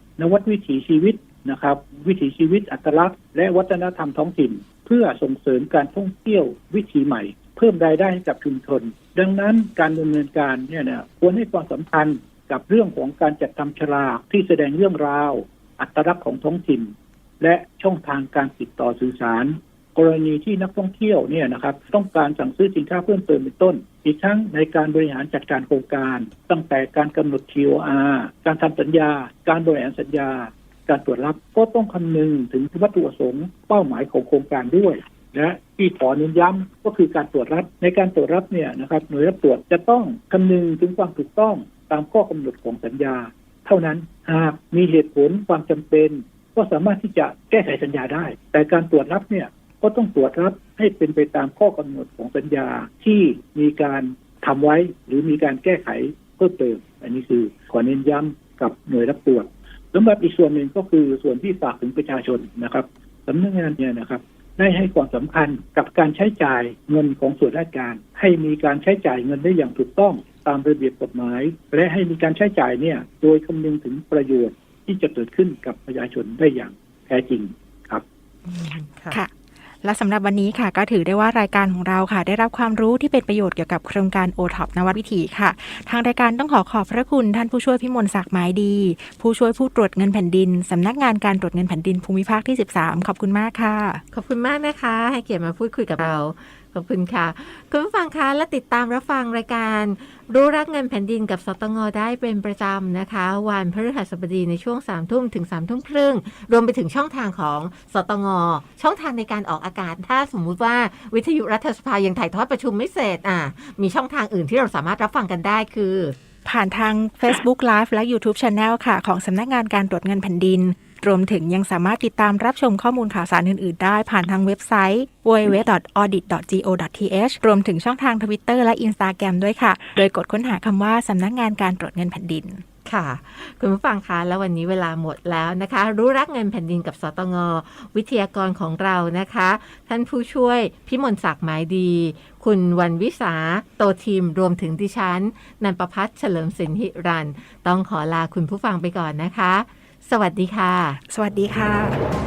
นวัตวิถีชีวิตนะครับ วิถีชีวิตอัตลักษณ์และวัฒนธรรมท้องถิ่น เพื่อส่งเสริมการท่องเที่ยววิถีใหม่ เพิ่มรายได้ให้กับชุมชน ดังนั้นการดำเนินการเนี่ยนะควรให้ความสำคัญ กับเรื่องของการจัดทำฉลากที่แสดงเรื่องราว อัตลักษณ์ของท้องถิ่น และช่องทางการติดต่อสื่อสาร กรณีที่นักท่องเที่ยวเนี่ยนะครับ ต้องการสั่งซื้อสินค้าเพิ่มเติมเป็นต้น อีกทั้งในการบริหารจัดการโครงการ ตั้งแต่การกำหนด TOR การทำสัญญา การบริหารสัญญา การตรวจรับก็ต้องคำนึงถึงวัตถุประสงค์เป้าหมายของโครงการด้วยและที่ขอเน้นย้ำก็คือการตรวจรับในการตรวจรับเนี่ยนะครับหน่วยรับตรวจจะต้องคำนึงถึงความถูกต้อง ตามข้อกำหนดของสัญญา เท่านั้นหากมีเหตุผลความจำเป็น ก็สามารถที่จะแก้ไขสัญญาได้ แต่การตรวจรับเนี่ยก็ต้องตรวจรับให้เป็นไปตามข้อกำหนดของสัญญาที่มีการทำไว้หรือมีการแก้ไขเพิ่มเติมอันนี้คือขอเน้นย้ำกับหน่วยรับตรวจสำหรับอีกส่วนหนึ่งก็คือส่วนที่ฝากถึงประชาชนนะครับสำนักงานเนี่ยนะครับได้ให้ความสำคัญกับการใช้จ่ายเงินของส่วนราชการ ให้มีการใช้จ่ายเงินได้อย่างถูกต้อง ตามระเบียบกฎหมาย และให้มีการใช้จ่ายเนี่ย โดยคำนึงถึงประโยชน์ที่จะเกิดขึ้นกับประชาชนได้อย่างแท้จริงครับค่ะและสำหรับวันนี้ค่ะ ก็ถือได้ว่ารายการของเราค่ะ ได้รับความรู้ที่เป็นประโยชน์เกี่ยวกับโครงการโอท็อปนวัดวิถีค่ะ ทางรายการต้องขอขอบพระคุณท่านผู้ช่วยพิมลศักดิ์หมายดี ผู้ช่วยผู้ตรวจเงินแผ่นดินสำนักงานการตรวจเงินแผ่นดินภูมิภาคที่ 13 ขอบคุณมากค่ะ ขอบคุณมากนะคะ ให้เกียรติมาพูดคุยกับเรา ขอบคุณค่ะ คุณผู้ฟังคะและติดตามรับฟังรายการ รู้รักเงินแผ่นดินกับสตงได้เป็นประจำนะคะ วันพฤหัสบดีในช่วง3ามทุ่มถึง3ามทุ่มครึ่ง รวมไปถึงช่องทางของสตงช่องทางในการออกอากาศ ถ้าสมมุติว่าวิทยุรัฐสภายังถ่ายทอดประชุมไม่เสร็จอะมีช่องทางอื่นที่เราสามารถรับฟังกันได้คือ ผ่านทาง Facebook Live และ YouTube Channel ค่ะ ของสำนักงานการตรวจเงินแผ่นดิน รวมถึงยังสามารถติดตามรับชมข้อมูลข่าวสารอื่น ๆ ได้ผ่านทางเว็บไซต์ www.audit.go.th รวมถึงช่องทาง Twitter และ Instagram ด้วยค่ะ โดยกดค้นหาคำว่าสำนักงานการตรวจเงินแผ่นดินค่ะ คุณผู้ฟังคะแล้ววันนี้เวลาหมดแล้วนะคะ รู้รักเงินแผ่นดินกับสตงวิทยากรของเรานะคะ ท่านผู้ช่วยพิมลศักดิ์หมายดี คุณวันวิสา โตทีมรวมถึงดิฉัน นันประพัฒน์เฉลิมสินหิรัน ต้องขอลาคุณผู้ฟังไปก่อนนะคะ สวัสดีค่ะ สวัสดีค่ะ